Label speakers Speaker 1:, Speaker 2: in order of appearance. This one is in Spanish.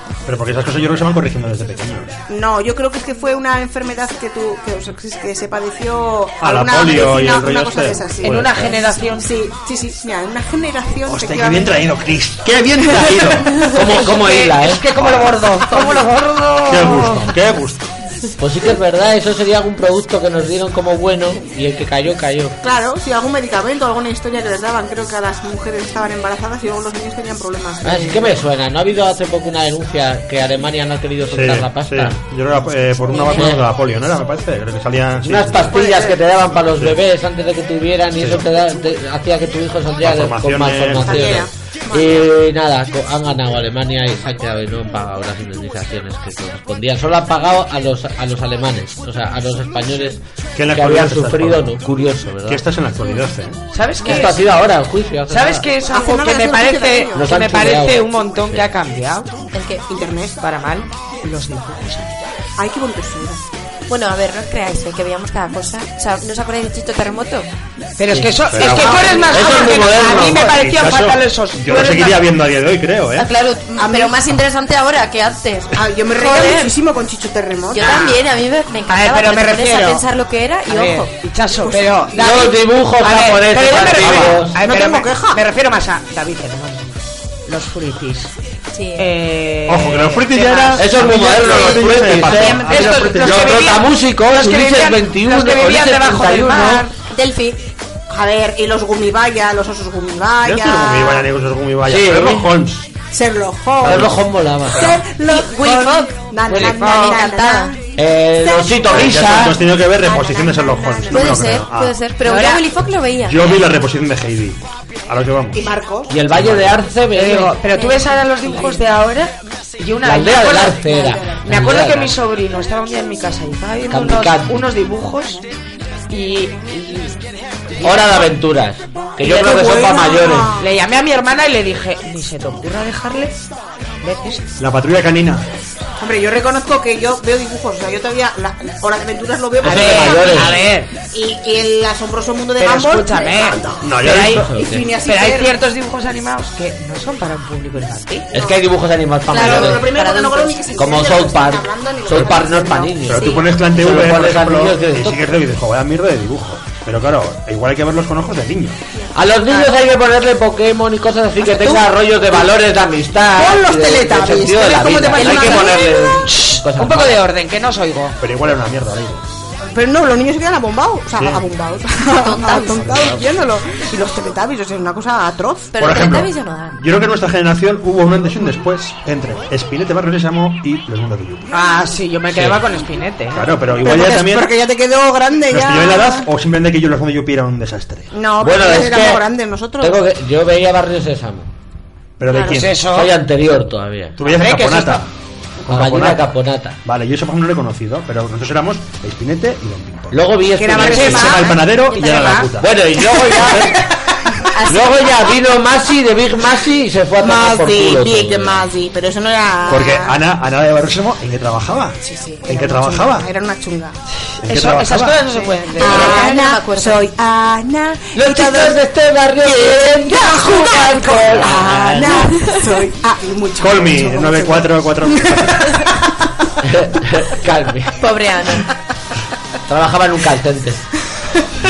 Speaker 1: Pero porque esas cosas yo creo que se van corrigiendo desde pequeños.
Speaker 2: No, yo creo que es que fue una enfermedad que tú que, o sea, que- que se padeció
Speaker 1: Ah, la
Speaker 2: alguna
Speaker 1: polio y
Speaker 2: medicina,
Speaker 1: el rollo
Speaker 2: una cosa
Speaker 1: este.
Speaker 2: de esas, sí.
Speaker 3: En
Speaker 1: Puede
Speaker 3: una
Speaker 1: ser.
Speaker 3: generación, sí.
Speaker 2: Sí, sí, mira, en una generación
Speaker 1: Hostia, qué bien
Speaker 2: efectivamente.
Speaker 1: traído, Chris. ¡Qué bien traído!
Speaker 4: Como, como Hila, ¿eh?
Speaker 3: Es que como lo gordo, como lo gordo.
Speaker 1: ¡Qué gusto! ¡Qué gusto!
Speaker 4: Pues sí que es verdad, eso sería algún producto que nos dieron como bueno y el que cayó, cayó.
Speaker 2: Claro, si algún medicamento, alguna historia que les daban, creo que a las mujeres estaban embarazadas y luego los niños tenían problemas.
Speaker 4: Ah, sí que me suena, ¿no ha habido hace poco una denuncia que Alemania no ha querido
Speaker 1: Sí,
Speaker 4: soltar la pasta?
Speaker 1: sí. Yo creo que era, eh, por una vacuna de la polio, ¿no era? Me parece. Creo que salían. sí,
Speaker 4: Unas
Speaker 1: sí.
Speaker 4: pastillas que te daban para los
Speaker 1: Sí.
Speaker 4: bebés antes de que tuvieran y eso te, da- te- hacía que tu hijo saldría de- con
Speaker 1: Malformaciones.
Speaker 4: malformaciones. Y nada, co- han ganado Alemania y se han quedado y no han pagado las indemnizaciones que correspondían. Solo han pagado a los, a los alemanes, o sea, a los españoles
Speaker 1: Que
Speaker 4: que
Speaker 1: en la actualidad
Speaker 4: habían
Speaker 1: se está
Speaker 4: sufrido.
Speaker 1: pagando.
Speaker 4: no, curioso, ¿verdad?
Speaker 1: Que estás en la actualidad, ¿eh?
Speaker 3: ¿Sabes qué?
Speaker 4: Esto ha
Speaker 3: es?
Speaker 4: sido ahora el juicio. hace
Speaker 3: ¿Sabes
Speaker 4: nada.
Speaker 3: qué es
Speaker 2: Hace
Speaker 3: algo
Speaker 2: nada
Speaker 3: que
Speaker 2: que
Speaker 3: me
Speaker 2: hace un
Speaker 3: parece
Speaker 2: pequeño.
Speaker 3: que
Speaker 4: Nos han
Speaker 3: me
Speaker 4: chuleado.
Speaker 3: parece un montón que ha cambiado
Speaker 5: El que.
Speaker 2: Internet.
Speaker 3: para mal los dibujos?
Speaker 2: Ay, qué bonitos eran.
Speaker 5: Bueno, a ver, no os creáis, eh, que veíamos cada cosa. O sea, ¿no os acordáis del chito terremoto?
Speaker 3: Pero es que eso,
Speaker 1: Pero
Speaker 3: es que tú eres más
Speaker 4: eso es
Speaker 3: joven
Speaker 4: muy
Speaker 3: que nosotros.
Speaker 4: moderno.
Speaker 3: a mí me parecían
Speaker 1: Quizás
Speaker 3: fatal
Speaker 1: eso-
Speaker 3: esos.
Speaker 1: este Yo
Speaker 3: Tú
Speaker 1: lo
Speaker 3: eres
Speaker 1: seguiría
Speaker 3: más-
Speaker 1: viendo a día de hoy, creo,
Speaker 5: Ah,
Speaker 1: ¿eh?
Speaker 5: claro, pero más interesante ahora que antes.
Speaker 2: Ah, yo me reía
Speaker 5: Joder.
Speaker 2: muchísimo con Chicho Terremoto.
Speaker 5: Yo también, a mí me, me encantaba.
Speaker 3: pero
Speaker 5: te
Speaker 3: me
Speaker 5: pones
Speaker 3: refiero-
Speaker 5: a pensar lo que era y
Speaker 3: A ver,
Speaker 5: ojo.
Speaker 3: Ichazo, pero
Speaker 4: Los dibujos
Speaker 3: A ver,
Speaker 4: japoneses
Speaker 3: pero yo me
Speaker 4: antiguos.
Speaker 3: refiero, a ver,
Speaker 2: No
Speaker 3: pero
Speaker 2: tengo
Speaker 3: me-
Speaker 2: queja.
Speaker 3: Me refiero más a David Hernán, los frikis.
Speaker 5: Sí.
Speaker 3: Eh,
Speaker 1: Ojo, que los frutis
Speaker 3: ¿qué
Speaker 1: ya
Speaker 3: más?
Speaker 1: era.
Speaker 4: Eso es muy moderno, los
Speaker 1: frutis
Speaker 4: frutis,
Speaker 1: de pato.
Speaker 4: eh.
Speaker 1: A mí los
Speaker 3: Estos-
Speaker 1: frutis-
Speaker 3: los
Speaker 4: Yo,
Speaker 3: que vivían-
Speaker 4: Trotamúsicos,
Speaker 3: los que
Speaker 4: Ulises
Speaker 3: vivían-
Speaker 4: 21,
Speaker 3: los que vivían
Speaker 4: Ulises
Speaker 3: debajo del
Speaker 4: 31.
Speaker 3: mar.
Speaker 5: Delphi.
Speaker 2: A ver, y los gumibaya, los osos gumibaya.
Speaker 1: Yo soy como mi vaya, negros, como mi vaya.
Speaker 4: Sí.
Speaker 1: Pero los Holmes.
Speaker 2: Sherlock
Speaker 4: Los
Speaker 2: Holmes.
Speaker 4: rojos molaban.
Speaker 2: Sherlock
Speaker 5: Y Willy
Speaker 2: Holmes.
Speaker 5: Fogg.
Speaker 2: Na, na,
Speaker 4: Willy
Speaker 2: na,
Speaker 4: Fogg.
Speaker 2: na,
Speaker 5: Me
Speaker 2: na,
Speaker 5: encantaba.
Speaker 2: na.
Speaker 4: El osito
Speaker 1: Ya
Speaker 4: Eh, risa.
Speaker 1: has tenido que ver reposición de Sherlock Holmes. No me
Speaker 5: Puede
Speaker 1: lo
Speaker 5: ser,
Speaker 1: creo. Ah.
Speaker 5: puede ser. Pero
Speaker 3: No
Speaker 5: yo
Speaker 3: era-
Speaker 5: a Willy Fox lo veía.
Speaker 1: Yo vi la reposición de Heidi. A lo que vamos.
Speaker 2: Y Marcos.
Speaker 4: Y el valle de Arce,
Speaker 3: Te digo,
Speaker 4: veo.
Speaker 3: pero tú ves ahora los dibujos de ahora y una
Speaker 4: La aldea
Speaker 3: me
Speaker 4: del
Speaker 3: acuerdo-
Speaker 4: Arce era.
Speaker 3: Me acuerdo
Speaker 4: La aldea
Speaker 3: que
Speaker 4: del
Speaker 3: mi
Speaker 4: Arce.
Speaker 3: sobrino estaba un día en mi casa y estaba viendo unos,
Speaker 4: Kamikaze.
Speaker 3: unos dibujos y, y
Speaker 4: Hora de aventuras. Que yo
Speaker 3: Qué
Speaker 4: creo que son para
Speaker 2: buena.
Speaker 4: mayores.
Speaker 3: le llamé a mi hermana y le dije, ni se te ocurra dejarle ver esto.
Speaker 1: La patrulla canina.
Speaker 2: Hombre, yo reconozco que yo veo dibujos. O sea, yo todavía la, la Hora de Aventuras lo veo.
Speaker 4: A
Speaker 2: porque
Speaker 4: ver,
Speaker 2: me encanta.
Speaker 4: mayores.
Speaker 3: a ver,
Speaker 2: Y, y el asombroso mundo de
Speaker 3: pero
Speaker 2: Gumball.
Speaker 3: escúchame.
Speaker 2: me encanta.
Speaker 1: No, yo
Speaker 3: pero,
Speaker 1: he
Speaker 3: hay,
Speaker 1: visto-
Speaker 2: Y Phineas y
Speaker 3: pero hay
Speaker 2: Ferb.
Speaker 3: ciertos dibujos animados que no son para un público infantil.
Speaker 4: Es que hay dibujos animados para
Speaker 2: Claro, lo
Speaker 4: mayores.
Speaker 2: primero que no creo ni que se
Speaker 4: Como
Speaker 2: entiende lo que
Speaker 4: South
Speaker 2: están
Speaker 4: Park.
Speaker 2: hablando, ni lo que
Speaker 4: South
Speaker 2: están
Speaker 4: Park no es para
Speaker 2: diciendo.
Speaker 4: niños.
Speaker 1: Pero tú pones Clan
Speaker 4: Se lo
Speaker 1: TV, por
Speaker 4: pones a
Speaker 1: ejemplo,
Speaker 4: niños que
Speaker 1: y
Speaker 4: les
Speaker 1: sí que es de dibujo. Vaya mierda de dibujo. Pero claro, igual hay que verlos con ojos de niño.
Speaker 4: A los niños hay que ponerle Pokémon y cosas así que tenga rollos de valores, de amistad.
Speaker 2: Pon los
Speaker 4: y de- de
Speaker 2: Teletubbies,
Speaker 4: sentido de
Speaker 2: ¿sabes
Speaker 4: la
Speaker 2: cómo te
Speaker 4: vida.
Speaker 2: pasan
Speaker 4: Hay que
Speaker 2: las
Speaker 4: ponerle
Speaker 3: mierdas?
Speaker 4: cosas
Speaker 3: Un poco de
Speaker 4: malas.
Speaker 3: orden, que no os oigo.
Speaker 1: Pero igual era una mierda, amigo.
Speaker 2: Pero no, los niños se quedan abombados. O sea,
Speaker 1: Sí.
Speaker 2: abombados. Atontados viéndolo. Y los teletubbies, o sea, una cosa atroz.
Speaker 5: Pero
Speaker 1: por
Speaker 5: los
Speaker 1: ejemplo,
Speaker 5: Teletubbies ya no dan.
Speaker 1: yo creo que en nuestra generación hubo un antes y un después entre Espinete Barrio Sésamo y Los Mundos de Yupi.
Speaker 3: Ah, sí, yo me quedaba con Espinete.
Speaker 1: Claro, pero
Speaker 2: Pero
Speaker 1: igual ya
Speaker 2: porque-
Speaker 1: también
Speaker 2: Porque ya te quedó grande
Speaker 1: nos
Speaker 2: ya.
Speaker 1: pilló en la edad o simplemente que yo Los Mundos de Yupi era un desastre.
Speaker 2: No,
Speaker 4: Bueno,
Speaker 2: porque
Speaker 4: es
Speaker 2: éramos
Speaker 4: que
Speaker 2: grandes nosotros.
Speaker 4: tengo que- yo veía Barrio Sésamo.
Speaker 1: Pero de
Speaker 3: Pues
Speaker 1: quién?
Speaker 3: eso.
Speaker 4: Soy anterior todavía.
Speaker 1: Tú veías a
Speaker 3: Hombre, que eso
Speaker 1: Caponata. Con
Speaker 4: A Gallina Caponata.
Speaker 1: Vale, yo eso por ejemplo no lo he conocido, pero nosotros éramos Espinete y Don Pimpón.
Speaker 4: Luego vi este
Speaker 3: Que era
Speaker 4: Espinete.
Speaker 3: Barrio
Speaker 1: Ese
Speaker 3: Sésamo.
Speaker 1: era el panadero y
Speaker 5: Yo
Speaker 1: ya era la
Speaker 3: también.
Speaker 1: puta.
Speaker 4: Bueno, y luego ya
Speaker 2: Así-
Speaker 4: Luego ya vino Masi de Big Masi y se fue a tomar por
Speaker 2: Masi,
Speaker 4: culo,
Speaker 2: Big
Speaker 4: seguro.
Speaker 2: Masi, pero eso no era.
Speaker 1: Porque Ana, Ana de Barroso, ¿en qué trabajaba?
Speaker 2: Ah. Sí, sí,
Speaker 1: ¿En
Speaker 2: era
Speaker 1: qué
Speaker 2: una
Speaker 1: trabajaba?
Speaker 2: chunga, Era una chunga.
Speaker 1: ¿En
Speaker 3: Eso,
Speaker 1: qué Ah.
Speaker 3: esas
Speaker 1: trabajaba?
Speaker 3: cosas no se pueden decir.
Speaker 2: Ana, soy Ana.
Speaker 4: Los
Speaker 2: y
Speaker 4: chicos
Speaker 2: todos
Speaker 4: de este barrio vienen a jugar con
Speaker 2: Ana, soy A. y mucho,
Speaker 1: Call
Speaker 2: mucho,
Speaker 1: me,
Speaker 2: mucho.
Speaker 1: 944.
Speaker 4: Calme.
Speaker 5: Pobre Ana.
Speaker 4: Trabajaba en un calcente.